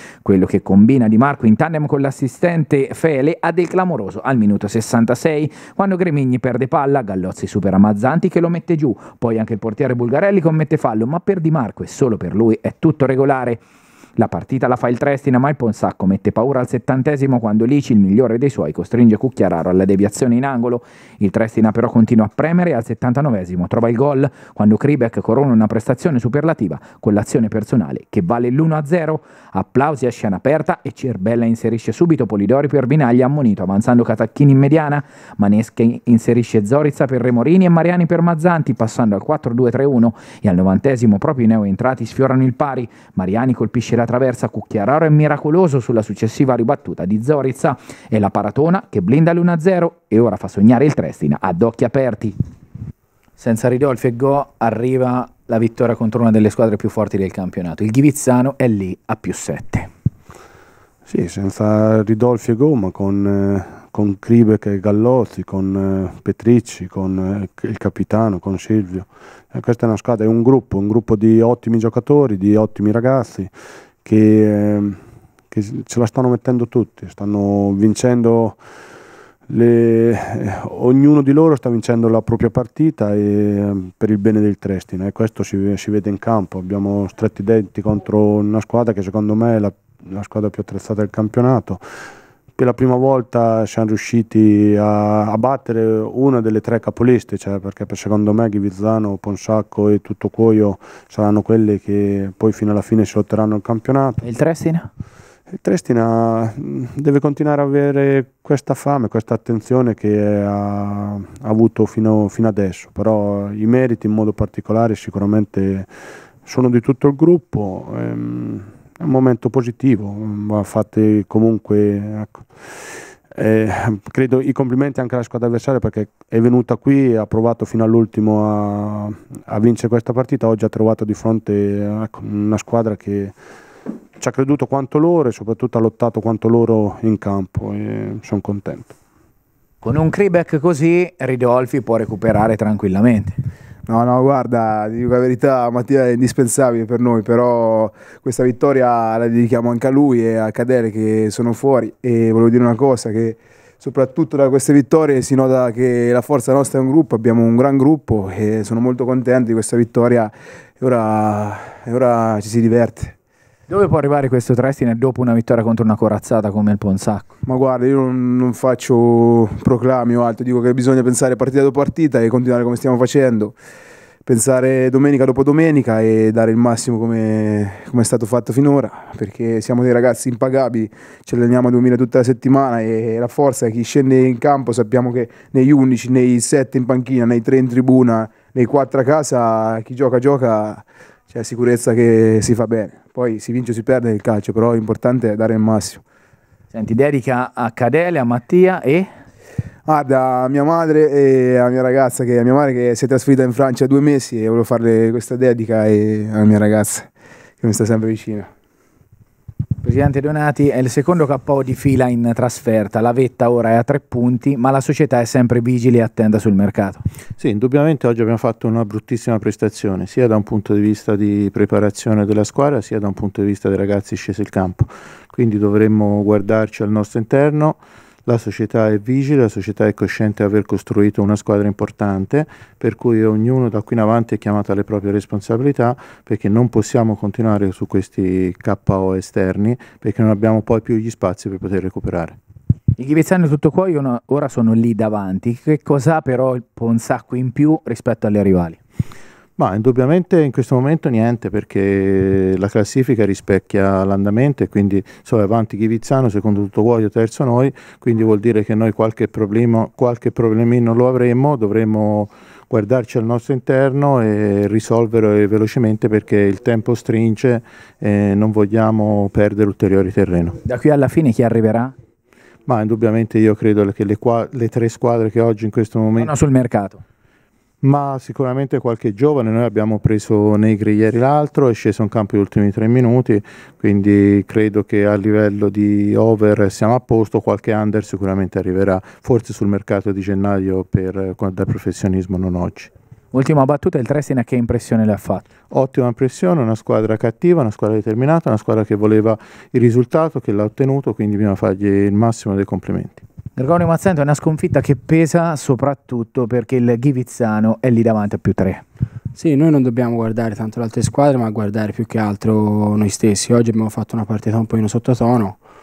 Quello che combina Di Marco in tandem con l'assistente Fele ha del clamoroso al minuto 66, quando Gremigni perde palla, Gallozzi supera Mazzanti che lo mette giù, poi anche il portiere Bulgarelli commette fallo, ma per Di Marco e solo per lui è tutto regolare. La partita la fa il Trestina, ma il Ponsacco mette paura al settantesimo quando Lici, il migliore dei suoi, costringe Cucchiararo alla deviazione in angolo. Il Trestina però continua a premere e al settantanovesimo trova il gol quando Kribek corona una prestazione superlativa con l'azione personale che vale l'1-0. Applausi a scena aperta e Cirbella inserisce subito Polidori per Vinaglia ammonito avanzando Catacchini in mediana. Maneschi inserisce Zorizza per Remorini e Mariani per Mazzanti passando al 4-2-3-1 e al novantesimo proprio i neoentrati sfiorano il pari. Mariani colpisce la traversa Cucchiararo è miracoloso sulla successiva ribattuta di Zorizza e la paratona che blinda l'1-0 e ora fa sognare il Trestina ad occhi aperti. Senza Ridolfi e Go arriva la vittoria contro una delle squadre più forti del campionato. Il Ghivizzano è lì a più 7. Sì, senza Ridolfi e Go, ma con, eh, con Kribek e Gallozzi, con eh, Petricci, con eh, il capitano, con Silvio. Eh, questa è una squadra, è un gruppo, un gruppo di ottimi giocatori, di ottimi ragazzi che, che ce la stanno mettendo tutti, stanno vincendo, le, eh, ognuno di loro sta vincendo la propria partita e, per il bene del Trestina e questo si, si, vede in campo. Abbiamo stretti denti contro una squadra che secondo me è la, la squadra più attrezzata del campionato per la prima volta siamo riusciti a, a battere una delle tre capoliste, cioè perché per secondo me Ghivizzano, Ponsacco e tutto Cuoio saranno quelle che poi fino alla fine si lotteranno il campionato. E il Trestina? Il Trestina deve continuare ad avere questa fame, questa attenzione che ha, ha avuto fino, fino, adesso, però i meriti in modo particolare sicuramente sono di tutto il gruppo. Ehm, è un momento positivo, va fate comunque, ecco, eh, credo i complimenti anche alla squadra avversaria perché è venuta qui ha provato fino all'ultimo a, a, vincere questa partita, oggi ha trovato di fronte ecco, una squadra che ci ha creduto quanto loro e soprattutto ha lottato quanto loro in campo e sono contento. Con un Kribek così Ridolfi può recuperare tranquillamente. No, no, guarda, dico la verità, Mattia è indispensabile per noi, però questa vittoria la dedichiamo anche a lui e a Cadere che sono fuori e volevo dire una cosa, che soprattutto da queste vittorie si nota che la forza nostra è un gruppo, abbiamo un gran gruppo e sono molto contento di questa vittoria e ora, e ora ci si diverte. Dove può arrivare questo Trestina dopo una vittoria contro una corazzata come il Ponsacco? Ma guarda, io non, non faccio proclami o altro, dico che bisogna pensare partita dopo partita e continuare come stiamo facendo. Pensare domenica dopo domenica e dare il massimo come, come è stato fatto finora, perché siamo dei ragazzi impagabili, ci alleniamo a 2000 tutta la settimana e la forza è chi scende in campo, sappiamo che negli 11, nei 7 in panchina, nei 3 in tribuna, nei 4 a casa, chi gioca gioca c'è sicurezza che si fa bene. Poi si vince o si perde il calcio, però l'importante è dare il massimo. Senti, dedica a Cadele, a Mattia e? Guarda, a mia madre e alla mia ragazza, che a mia madre che si è trasferita in Francia due mesi e volevo farle questa dedica e alla mia ragazza che mi sta sempre vicina. Presidente Donati, è il secondo KO di fila in trasferta, la vetta ora è a tre punti, ma la società è sempre vigile e attenta sul mercato. Sì, indubbiamente oggi abbiamo fatto una bruttissima prestazione, sia da un punto di vista di preparazione della squadra, sia da un punto di vista dei ragazzi scesi il campo. Quindi dovremmo guardarci al nostro interno la società è vigile, la società è cosciente di aver costruito una squadra importante, per cui ognuno da qui in avanti è chiamato alle proprie responsabilità, perché non possiamo continuare su questi KO esterni, perché non abbiamo poi più gli spazi per poter recuperare. I Ghivezzani tutto qua ora sono lì davanti, che cos'ha però il Ponsacco in più rispetto alle rivali? Ma indubbiamente in questo momento niente perché la classifica rispecchia l'andamento e quindi so, avanti Ghivizzano, secondo tutto Guoio, terzo noi, quindi vuol dire che noi qualche, problema, qualche problemino lo avremo, dovremo guardarci al nostro interno e risolvere velocemente perché il tempo stringe e non vogliamo perdere ulteriori terreno. Da qui alla fine chi arriverà? Ma indubbiamente io credo che le, le tre squadre che oggi in questo momento... Sono sul mercato ma sicuramente qualche giovane, noi abbiamo preso Negri ieri l'altro, è sceso in campo gli ultimi tre minuti, quindi credo che a livello di over siamo a posto, qualche under sicuramente arriverà, forse sul mercato di gennaio per, dal professionismo, non oggi. Ultima battuta, il Trestina che impressione le ha fatto? Ottima impressione, una squadra cattiva, una squadra determinata, una squadra che voleva il risultato, che l'ha ottenuto, quindi bisogna fargli il massimo dei complimenti. Gregorio Mazzento è una sconfitta che pesa soprattutto perché il Ghivizzano è lì davanti a più tre. Sì, noi non dobbiamo guardare tanto le altre squadre, ma guardare più che altro noi stessi. Oggi abbiamo fatto una partita un po' in sottotono,